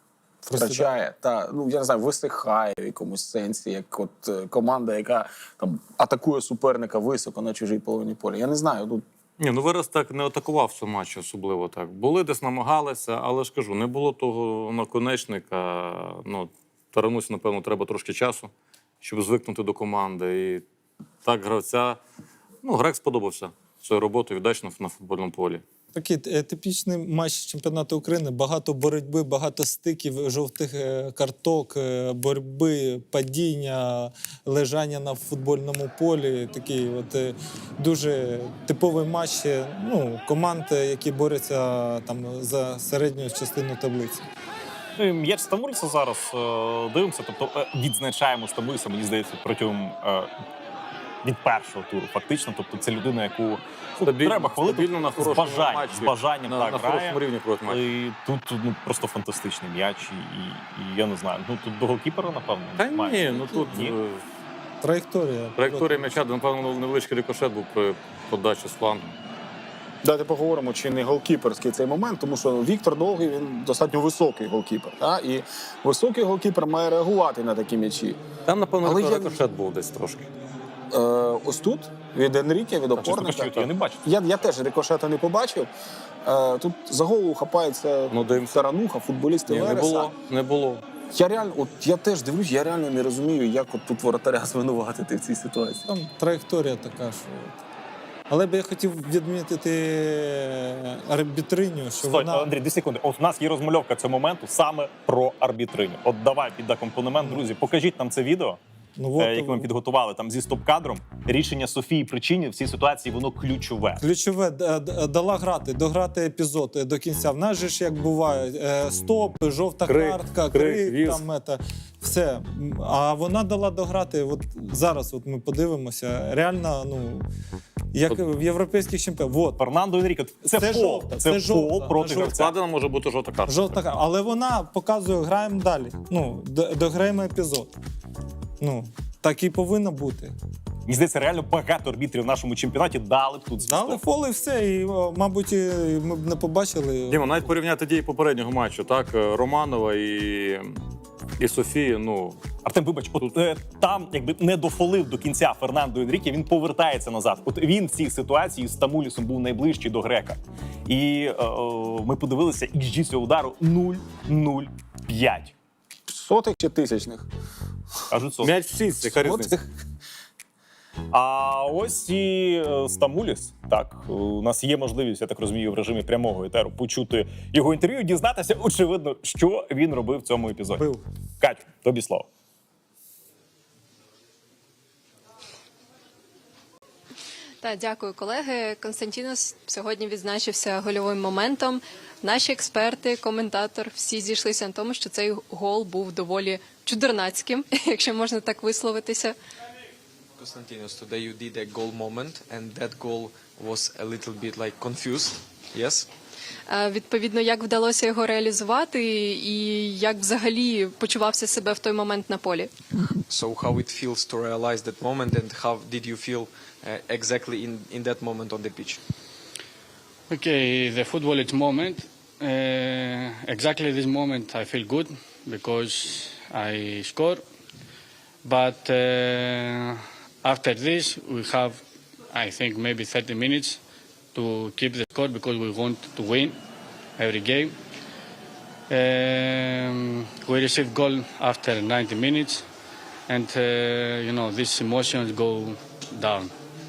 втрачає та ну я не знаю, висихає в якомусь сенсі, як от е, команда, яка там атакує суперника високо на чужій половині поля. Я не знаю. Тут Ні, ну Верес так не атакував цьому матчі особливо так. Були десь намагалися, але ж кажу, не було того наконечника. Ну, Таранусі, напевно, треба трошки часу, щоб звикнути до команди. І так гравця. Ну, Грек сподобався своєю роботою віддачно на футбольному полі. Такий е, типічний матч чемпіонату України. Багато боротьби, багато стиків, жовтих е, карток, е, боротьби, падіння, лежання на футбольному полі. Такий от дуже типовий матч. Ну, команд, які борються там за середню частину таблиці. М'яч Стамульса зараз дивимося, тобто відзначаємо Стамульса, мені здається, протягом від першого туру. Фактично, тобто це людина, яку ну, Стабіль- треба хвалити на з бажанням, матчі. з бажанням на, так на грає. хорошому рівні проти матчу. І тут ну, просто фантастичний м'яч, і, і, і я не знаю. Ну тут до голкіпера, напевно. Та має. ні, ну тут Ні. е, Траєкторія. траєкторія м'яча, напевно, невеличкий рикошет був при подачі з флангу. Давайте поговоримо, чи не голкіперський цей момент, тому що Віктор Довгий він достатньо високий голкіпер. Та? І високий голкіпер має реагувати на такі м'ячі. Там, напевно, Але рикошет я- був десь трошки. Е, ось тут від Енріке, від опорника. я не бачу. Я, я теж рикошета не побачив. Е, тут за голову хапається Ну, дивимося. тарануха, футболісти Ні, не було, не було. Я реально, от я теж дивлюсь, я реально не розумію, як от тут воротаря звинуватити в цій ситуації. Там траєкторія така, що. от. Але би я хотів відмітити арбітриню, що Стой, вона. Андрій, дві секунди. От у нас є розмальовка цього моменту саме про арбітриню. От давай під акомпанемент, друзі, покажіть нам це відео, Ну, е, яке ми підготували там зі стоп-кадром. Рішення Софії причини в цій ситуації воно ключове. Ключове дала грати, дограти епізод е, до кінця. В нас же ж як буває е, стоп, жовта Крик, картка, крик, крик, там ета, все. А вона дала дограти. От зараз от ми подивимося. Реально, ну як в європейських чемпіонах. Вот. Фернандо Енріке, це, Це фол. жовта, це, це фол жовта, проти жовта. гравця. Складена може бути жовта картка. Жовта картка. Але вона показує, граємо далі. Ну, дограємо епізод. Ну, так і повинно бути. Мені здається, реально багато арбітрів в нашому чемпіонаті дали б тут Дали свисток. фол і все. І, о, мабуть, і ми б не побачили. Діма, навіть порівняти дії попереднього матчу, так, е, Романова і, і Софії, ну, Артем, вибач, от е, там якби не дофолив до кінця Фернандо Енріке, він повертається назад. От він в цій ситуації з Тамулісом був найближчий до грека. І е, е, ми подивилися, XG цього удару 0-0-5. Сотих чи тисячних? Кажуть, сотих. м'яч в сітці, яка різниця? Сотих. А ось і е, Стамуліс. Так, у нас є можливість, я так розумію, в режимі прямого етеру почути його інтерв'ю, дізнатися, очевидно, що він робив в цьому епізоді. Бив. Катю, тобі слово. Так, дякую, колеги. Константінос сьогодні відзначився гольовим моментом. Наші експерти, коментатор, всі зійшлися на тому, що цей гол був доволі чудернацьким, якщо можна так висловитися. Constantinos, today you did a goal moment, and that goal was a little. Е, Відповідно, як вдалося його реалізувати, і як взагалі почувався себе в той момент на полі. So how it feels to realize that moment, and how did you feel uh, exactly in, in that moment on the pitch? Okay, the football it's moment. Uh, exactly this moment I feel good because I score. But uh, after this we have, I think maybe 30 minutes to keep the score because we want to win every game. Um, we receive goal after 90 minutes, and uh, you know these emotions go down.